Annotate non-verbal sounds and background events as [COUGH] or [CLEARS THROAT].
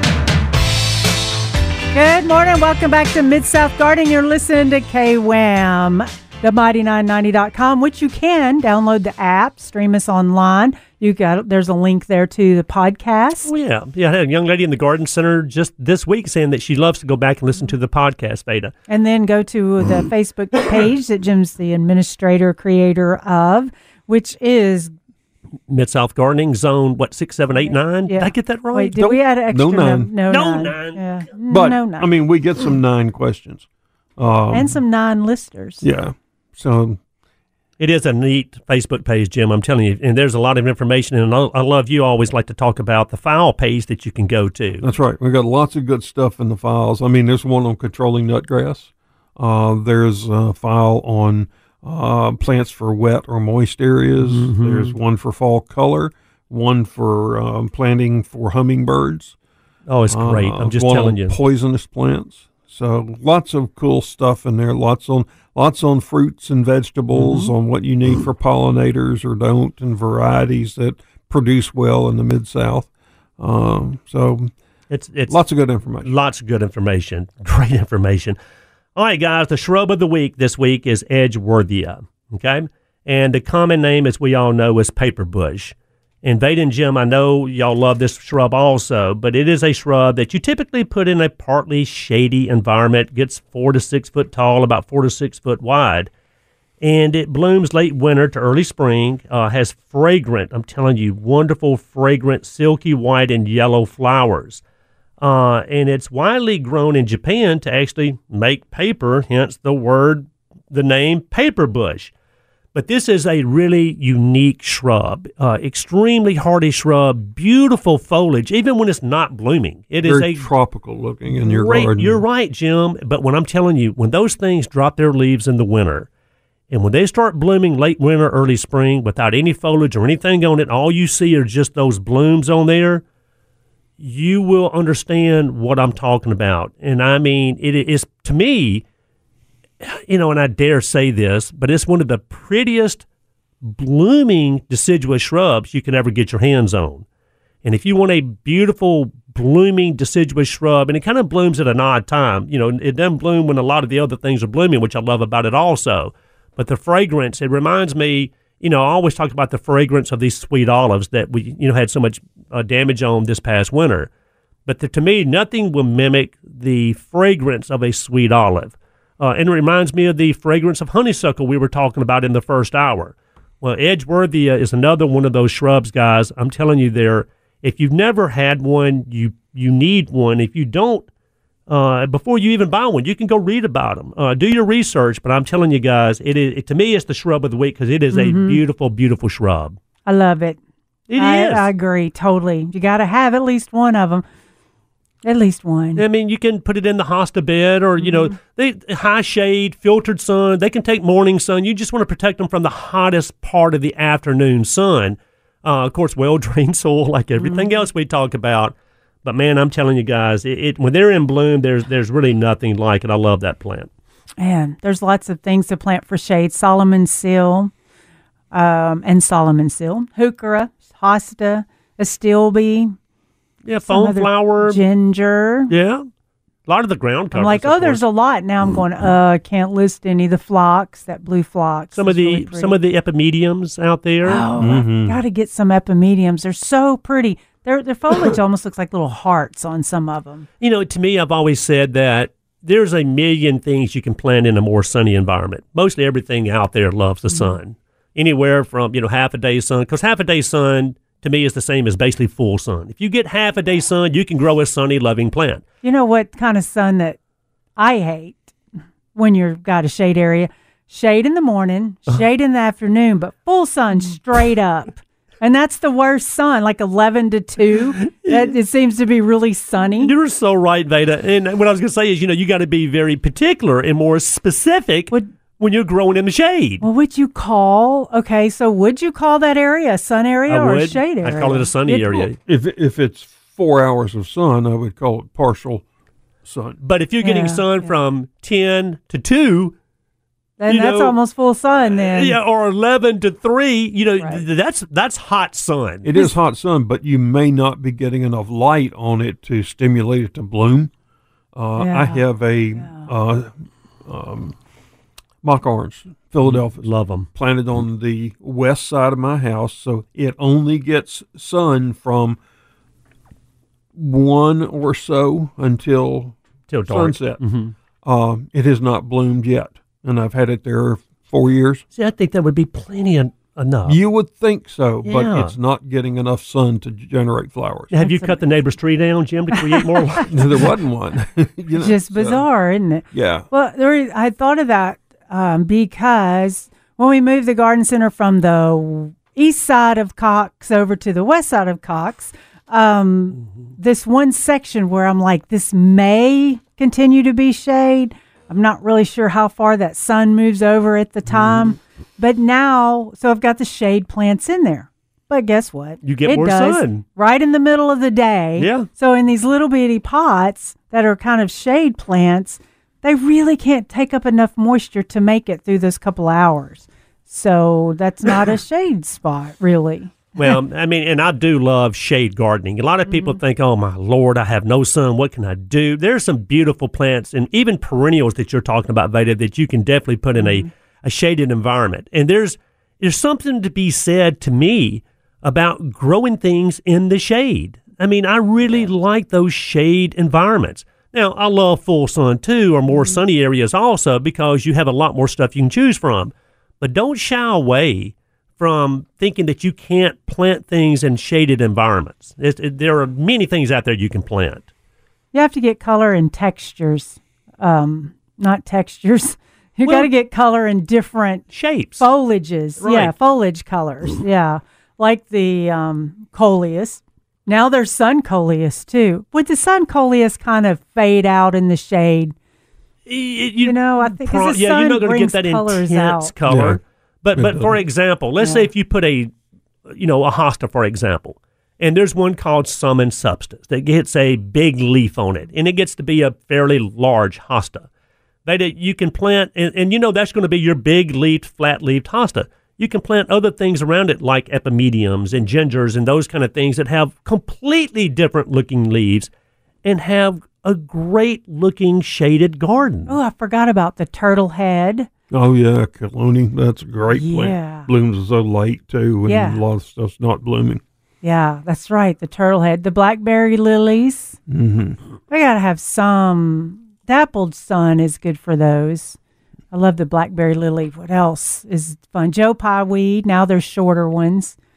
Good morning. Welcome back to Mid South Garden. You're listening to KWAM, the mighty990.com, which you can download the app, stream us online. You got there's a link there to the podcast. Oh yeah, yeah. I had a young lady in the garden center just this week saying that she loves to go back and listen to the podcast Veda. And then go to the [CLEARS THROAT] Facebook page that Jim's the administrator, creator of, which is Mid South Gardening Zone. What six, seven, eight, nine? Yeah. Did I get that right? wait, did we add an extra no nine. num- No, No nine. nine. Yeah. But no nine. I mean, we get some nine questions. Um, and some nine listers. yeah. So It is a neat Facebook page, Jim. I'm telling you, and there's a lot of information. And I I love you always like to talk about the file page that you can go to. that's right. We've got lots of good stuff in the files. I mean, there's one on controlling nutgrass. Uh, there's a file on uh, plants for wet or moist areas. There's one for fall color. One for um, planting for hummingbirds. Oh, it's great. Uh, I'm just telling you. poisonous plants. So lots of cool stuff in there. Lots on lots on fruits and vegetables, Mm-hmm. on what you need for pollinators or don't, and varieties that produce well in the mid south. Um, so It's it's lots of good information. Lots of good information. Great information. All right, guys, the shrub of the week this week is Edgeworthia. Okay. And the common name, as we all know, is paper bush. And Veda and Jim, I know y'all love this shrub also, but it is a shrub that you typically put in a partly shady environment, gets four to six foot tall, about four to six foot wide. And it blooms late winter to early spring, uh, has fragrant, I'm telling you, wonderful, fragrant, silky white and yellow flowers uh, and it's widely grown in Japan to actually make paper, hence the word, the name paper bush. But this is a really unique shrub, uh, extremely hardy shrub, beautiful foliage, even when it's not blooming. It is Very a tropical looking in your great. garden. You're right, Jim. But when I'm telling you, when those things drop their leaves in the winter, and when they start blooming late winter, early spring, without any foliage or anything on it, all you see are just those blooms on there. You will understand what I'm talking about, and I mean it is to me, you know, and I dare say this, but it's one of the prettiest blooming deciduous shrubs you can ever get your hands on. And if you want a beautiful blooming deciduous shrub, and it kind of blooms at an odd time, you know, it doesn't bloom when a lot of the other things are blooming, which I love about it also. But the fragrance, it reminds me, you know, I always talk about the fragrance of these sweet olives that we, you know, had so much uh, damage on this past winter. But the, to me, nothing will mimic the fragrance of a sweet olive. Uh, and it reminds me of the fragrance of honeysuckle we were talking about in the first hour. Well, Edgeworthia is another one of those shrubs, guys. I'm telling you, there. If you've never had one, you you need one. If you don't, uh, before you even buy one, you can go read about them. Uh, do your research. But I'm telling you, guys, it is it, to me, it's the shrub of the week because it is a beautiful, beautiful shrub. I love it. It is. I, I agree totally. You got to have at least one of them. At least one. I mean, you can put it in the hosta bed, or you know, they high shade, filtered sun. They can take morning sun. You just want to protect them from the hottest part of the afternoon sun. Uh, of course, well drained [LAUGHS] soil, like everything else we talk about. But man, I'm telling you guys, it, it when they're in bloom, there's there's really nothing like it. I love that plant. Man, there's lots of things to plant for shade. Solomon seal, um, and Solomon seal, heuchera, hosta, astilbe, Yeah, foam flower. ginger. yeah, a lot of the ground cover. I'm like, oh, there's a lot. Now I'm going. Uh, I can't list any. The phlox, that blue phlox. some of the really some of the epimediums out there. Oh, got to get some epimediums. They're so pretty. Their their foliage almost looks like little hearts on some of them. You know, to me, I've always said that there's a million things you can plant in a more sunny environment. Mostly everything out there loves the sun. Anywhere from, you know, half a day sun, because half a day sun to me is the same as basically full sun. If you get half a day sun, you can grow a sunny, loving plant. You know what kind of sun that I hate when you've got a shade area? Shade in the morning, Uh-huh. shade in the afternoon, but full sun straight up. And that's the worst sun, like 11 to 2. [LAUGHS] That, it seems to be really sunny. You're so right, Veda. And what I was going to say is, you know, you got to be very particular and more specific Would- when you're growing in the shade. What would you call? Okay, so would you call that area a sun area I or a would. shade area? I'd call it a sunny It- area. if if it's four hours of sun, I would call it partial sun. But if you're getting Yeah, sun from 10 to 2, Then that's know, almost full sun. Then yeah, or 11 to 3, you know, Right. that's that's hot sun. It is hot sun, but you may not be getting enough light on it to stimulate it to bloom. Uh, I have a uh, um, mock orange, Philadelphus, Love them. planted on the west side of my house, so it only gets sun from one or so until Till dark. sunset. Um, it has not bloomed yet, and I've had it there four years. See, I think that would be plenty en- enough. You would think so, Yeah. but it's not getting enough sun to generate flowers. Have you cut the neighbor's tree down, Jim, to create more [LAUGHS] light? there wasn't one. [LAUGHS] You know, just so, bizarre, isn't it? yeah. Well, there is, I thought of that um, because when we moved the garden center from the east side of Cox over to the west side of Cox, um, this one section where I'm like, this may continue to be shade. I'm not really sure how far that sun moves over at the time, mm-hmm. but now, so I've got the shade plants in there. But guess what? You get It more does sun. right in the middle of the day. Yeah. So in these little bitty pots that are kind of shade plants, they really can't take up enough moisture to make it through those couple hours. So that's not a [LAUGHS] shade spot, really. Well, [LAUGHS] I mean, and I do love shade gardening. A lot of people mm-hmm. think, oh, my Lord, I have no sun. What can I do? There's some beautiful plants and even perennials that you're talking about, Veda, that you can definitely put in a, mm-hmm. a shaded environment. And there's, there's something to be said to me about growing things in the shade. I mean, I really like those shade environments. Now, I love full sun too, or more mm-hmm. sunny areas also, because you have a lot more stuff you can choose from. But don't shy away from thinking that you can't plant things in shaded environments. It, it- there are many things out there you can plant. You have to get color and textures, um, not textures, [LAUGHS] You Well- got to get color in different Shapes. foliages. Yeah, foliage colors. [CLEARS THROAT] Yeah, like the um, coleus. Now there's sun coleus too. Would the sun coleus kind of fade out in the shade? Y- You know, I think Pro- the yeah, you're not going to get that intense out. color. Yeah. But but for [LAUGHS] example, let's say if you put a you know a hosta for example, and there's one called Sum and Substance that gets a big leaf on it, and it gets to be a fairly large hosta. That it, you can plant, and, and you know that's going to be your big leafed, flat leafed hosta. You can plant other things around it like epimediums and gingers and those kind of things that have completely different looking leaves and have a great looking shaded garden. Oh, I forgot about the turtle head. Oh yeah, Chelone. That's a great Yeah. plant. Blooms so late too, and Yeah. a lot of stuff's not blooming. Yeah, that's right. The turtle head, the blackberry lilies. Mm-hmm. We gotta have some. Dappled sun is good for those. I love the blackberry lily. What else is fun? Joe Pye weed. Now there's shorter ones,